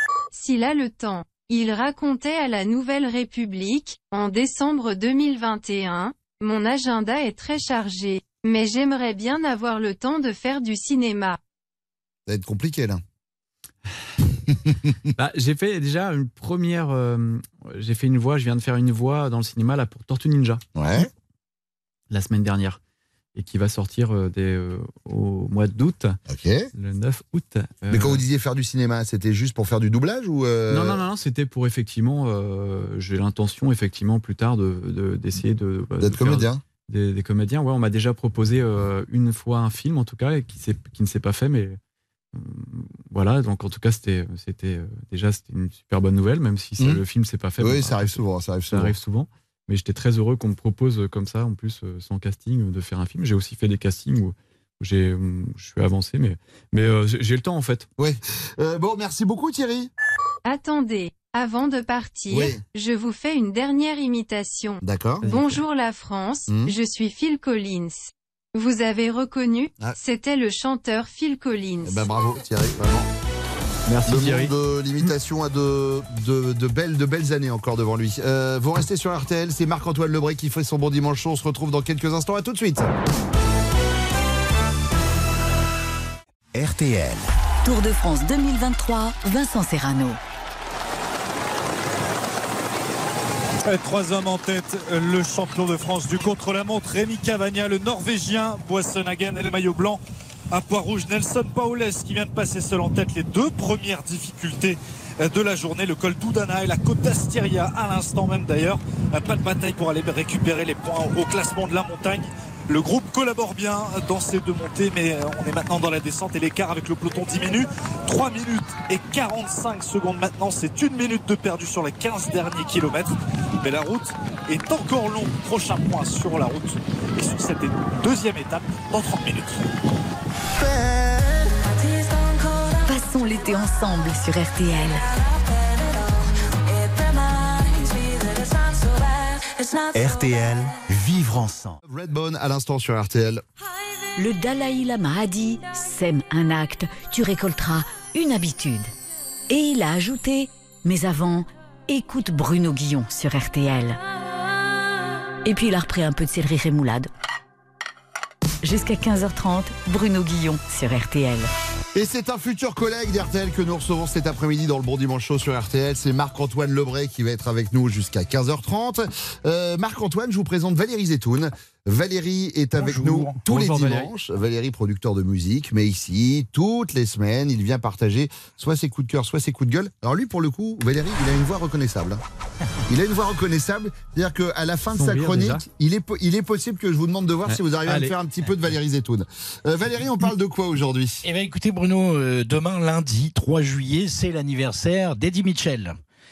S'il a le temps. Il racontait à la Nouvelle République, en décembre 2021, mon agenda est très chargé, mais j'aimerais bien avoir le temps de faire du cinéma. Ça va être compliqué, là. Bah, j'ai fait déjà une première. euh, j'ai fait une voix, je viens de faire une voix dans le cinéma là pour Tortue Ninja. Ouais. La semaine dernière. Et qui va sortir euh, des, euh, au mois d'août. Le 9 août. Mais quand vous disiez faire du cinéma, c'était juste pour faire du doublage ou euh, Non, non, non, non, c'était pour effectivement. euh, j'ai l'intention, effectivement, plus tard, de- de- d'essayer de. bah, D'être de comédien des, des comédiens. Ouais, on m'a déjà proposé euh, une fois un film, en tout cas, et qui, ne s'est pas fait, mais. euh, voilà, donc en tout cas, c'était c'était, euh, déjà c'était une super bonne nouvelle, même si Mhm. le film s'est pas fait. Oui, Bon, ça bah, arrive souvent, ça arrive ça souvent. arrive souvent. Mais j'étais très heureux qu'on me propose euh, comme ça, en plus, euh, sans casting, euh, de faire un film. J'ai aussi fait des castings où, j'ai, je suis avancé, mais, mais euh, j'ai le temps en fait. Oui. Euh, bon, merci beaucoup Thierry. Attendez, avant de partir, Oui. je vous fais une dernière imitation. D'accord. Bonjour la France, Hmm. je suis Phil Collins. Vous avez reconnu Ah. C'était le chanteur Phil Collins. Eh ben, bravo Thierry, vraiment. Merci le Thierry. monde de l'imitation a de, de, de belles, de belles années encore devant lui. Euh, vous restez sur RTL, c'est Marc-Antoine Lebré qui fait son bon dimanche chaud. On se retrouve dans quelques instants. À tout de suite. RTL. Tour de France 2023, Vincent Serrano. Trois hommes en tête, le champion de France du contre-la-montre, Rémi Cavagna, le Norvégien, Boissonhagen et le maillot blanc à Poids-Rouge, Nelson Paules qui vient de passer seul en tête les deux premières difficultés euh, de la journée, le col d'Oudana et la côte d'Astiria à l'instant même d'ailleurs. Euh, Pas de bataille pour aller récupérer les points au classement de la montagne. Le groupe collabore bien dans ces deux montées, mais euh, on est maintenant dans la descente et l'écart avec le peloton diminue. 3 minutes et 45 secondes maintenant, c'est une minute de perdu sur les 15 derniers kilomètres. Mais la route est encore longue. Prochain point sur la route et sur cette deuxième étape dans 30 minutes. Passons l'été ensemble sur RTL. RTL, vivre ensemble. Redbone à l'instant sur RTL. Le Dalai Lama a dit Sème un acte, tu récolteras une habitude. Et il a ajouté Mais avant, écoute Bruno Guillon sur RTL. Et puis il a repris un peu de céleri rémoulade. Jusqu'à 15h30, Bruno Guillon sur RTL. Et c'est un futur collègue d'RTL que nous recevons cet après-midi dans le Bon Dimanche Show sur RTL. C'est Marc-Antoine Lebray qui va être avec nous jusqu'à 15h30. Euh, Marc-Antoine, je vous présente Valérie Zetoun. Valérie est avec Bonjour. nous tous Bonjour, les dimanches. Valérie. producteur de musique, mais ici, toutes les semaines, il vient partager soit ses coups de cœur, soit ses coups de gueule. Alors lui, pour le coup, Valérie, il a une voix reconnaissable. Il a une voix reconnaissable. C'est-à-dire qu'à la fin de sa chronique, déjà. il est, po- il est possible que je vous demande de voir Ouais. si vous arrivez à me faire un petit peu de Valérie Zetoun. Euh, Valérie, on parle de quoi aujourd'hui? Eh bien, écoutez, Bruno, euh, demain, lundi, 3 juillet, c'est l'anniversaire d'Eddie Mitchell.